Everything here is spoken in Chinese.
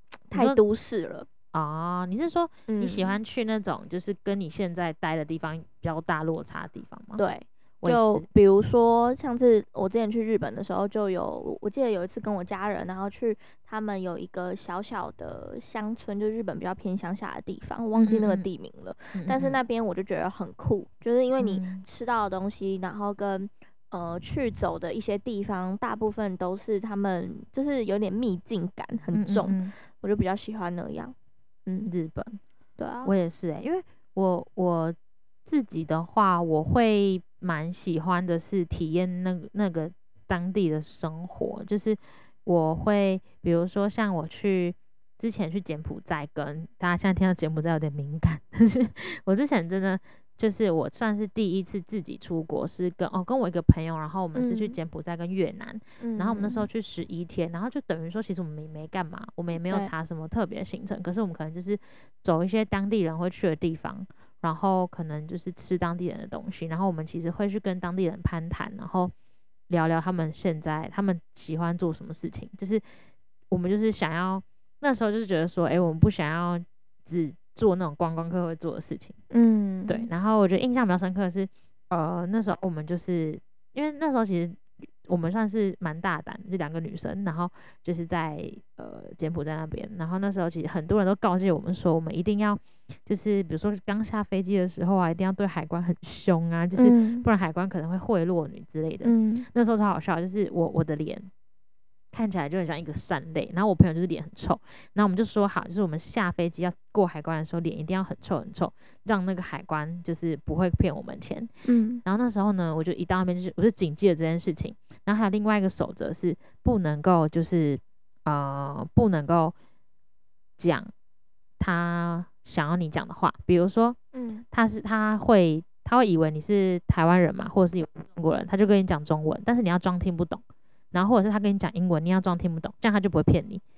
太都市了。哦，你是说嗯你喜欢去那种就是跟你现在待的地方比较大落差的地方吗？，对，我也就是比如说像是我之前去日本的时候，就有我我记得有一次跟我家人，然后去他们有一个小小的乡村，就日本比较偏乡下的地方，我忘记那嗯个嗯嗯地名了。嗯但是嗯那边我就觉得很酷，就是因为你嗯吃到的东西，然后跟呃去走的一些地方，大部分都是他们就是有点秘境感嗯很重，嗯我就比较喜欢那样。嗯嗯，日本，对啊，我也是哎、因为我我自己的话，我会蛮喜欢的是体验那个那个当地的生活，就是我会比如说像我去。之前去柬埔寨跟大家现在听到柬埔寨有点敏感，但是我之前真的就是我算是第一次自己出国，是跟哦跟我一个朋友，然后我们是去嗯柬埔寨跟越南，然后我们那时候去十一天，然后就等于说，其实我们也没干嘛，我们也没有对查什么特别的行程，可是我们可能就是走一些当地人会去的地方，然后可能就是吃当地人的东西，然后我们其实会去跟当地人攀谈，然后聊聊他们现在他们喜欢做什么事情，就是我们就是想要那时候就是觉得说，诶，我们不想要只做那种观光客会做的事情。嗯，对，，然后我觉得印象比较深刻的是，呃，那时候我们就是因为那时候其实我们算是蛮大胆，就两个女生，然后就是在呃柬埔寨那边，然后那时候其实很多人都告诫我们说，我们一定要就是比如说刚下飞机的时候啊，一定要对海关很凶啊，就是嗯不然海关可能会贿赂你之类的。嗯那时候超好笑，就是我我的脸看起来就很像一个善类，然后我朋友就是脸很臭，然后我们就说好，就是我们下飞机要过海关的时候，脸一定要很臭很臭，让那个海关就是不会骗我们钱。嗯然后那时候呢，我就一到那边就是我就谨记了这件事情，然后还有另外一个守则是不能够就是呃不能够讲他想要你讲的话，比如说嗯他是他会他会以为你是台湾人嘛，或者是有中国人，他就跟你讲中文，但是你要装听不懂，然后或者是他跟你讲英文，你要装听不懂，这样他就不会骗你。